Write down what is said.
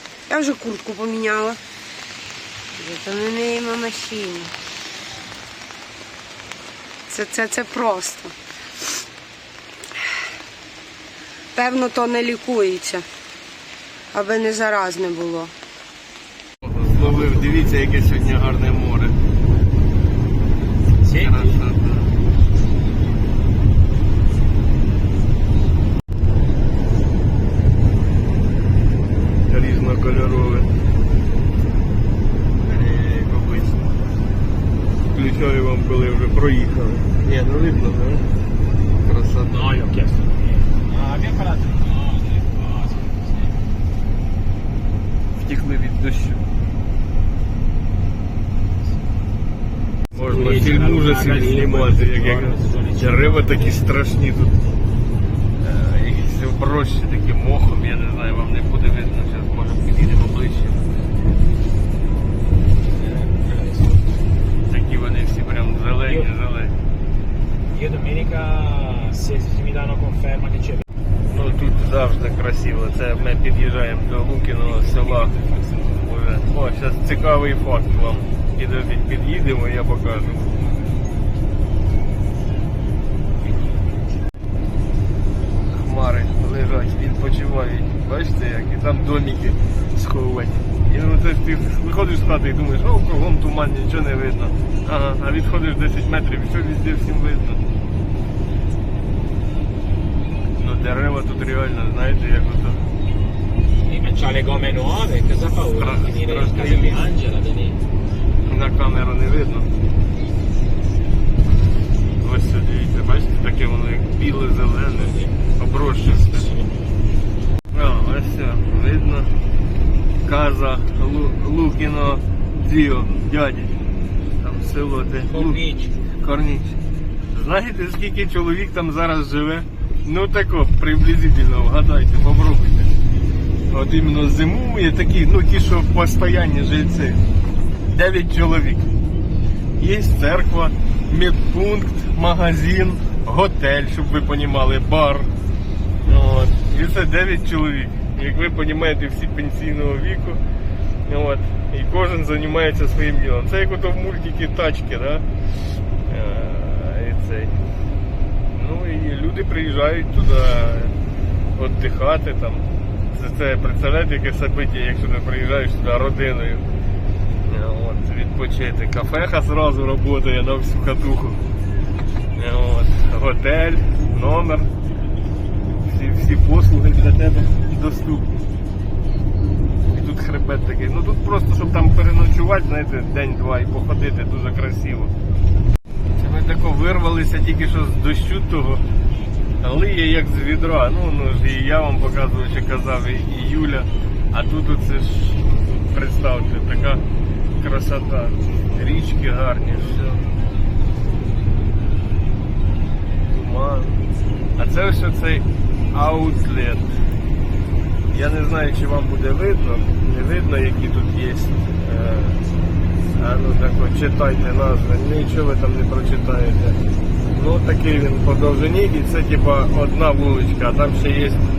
Я вже куртку поміняла. Ми не їмо машині. Це, це, це просто. Певно, то не лікується, аби не заразне було. Зловив, дивіться, яке сьогодні гарне море. Sì? Красота. Різнокольорове. Е, Як обично. Включаю вам, коли вже проїхали. Ні, ну видно, не? Красота. Втекли від дощу. Можна фільм ужасів знімати, як як дерева такі страшні тут. Е, Якісь оброщі такі мохом, я не знаю, вам не буде під'їжджаємо до Лукіного села. О, зараз цікавий факт вам. Підождіть, під'їдемо, я покажу. Хмари лежать, відпочивають. Бачите, як і там домики сховані. І ну це ж ти виходиш з хати і думаєш, о, кругом туман, нічого не видно. Ага, а відходиш 10 метрів, і все везде всім видно. Ну дерева тут реально, знаєте, як ото. C'ha le gomme nuove, cosa ora? Stra- Finire in casa di Angela, lì. На камеру не видно. Ось це дивіться, бачите, таке воно як біле-зелене, оброщисте. О, ось все, видно. Каза Лу- Лукіно Діо, дяді. Там село де. Лу- Cornici. Корніч. Знаєте, скільки чоловік там зараз живе? Ну тако, приблизительно, вгадайте, попробуйте. От іменно зимує такі, ну ті, що постоянні жильці. 9 чоловік. Є церква, медпункт, магазин, готель, щоб ви розуміли, бар. От. І це 9 чоловік. Як ви розумієте, всі пенсійного віку. От. І кожен займається своїм ділом. Це як ото в мультики тачки, да? І цей. Ну і люди приїжджають туди віддихати там. Це, це представляєте, яке собиття, якщо ти приїжджаєш туди родиною. Е, От, відпочити. Кафеха зразу працює на всю хатуху. Е, От, готель, номер. Всі, всі послуги для тебе доступні. І тут хребет такий. Ну тут просто, щоб там переночувати, знаєте, день-два і походити дуже красиво. Ми тако вирвалися тільки що з дощу того. Лиє як з відра. Ну, ну ж і я вам показував, чи казав, і, Юля. А тут оце ж представте, така красота. Річки гарні, все. Туман. А це ось оцей аутлет. Я не знаю, чи вам буде видно. Не видно, які тут є. Е, А ну так от читайте назви, нічого ви там не прочитаєте. Ну такий він по довжині і це типа одна вуличка, а там ще є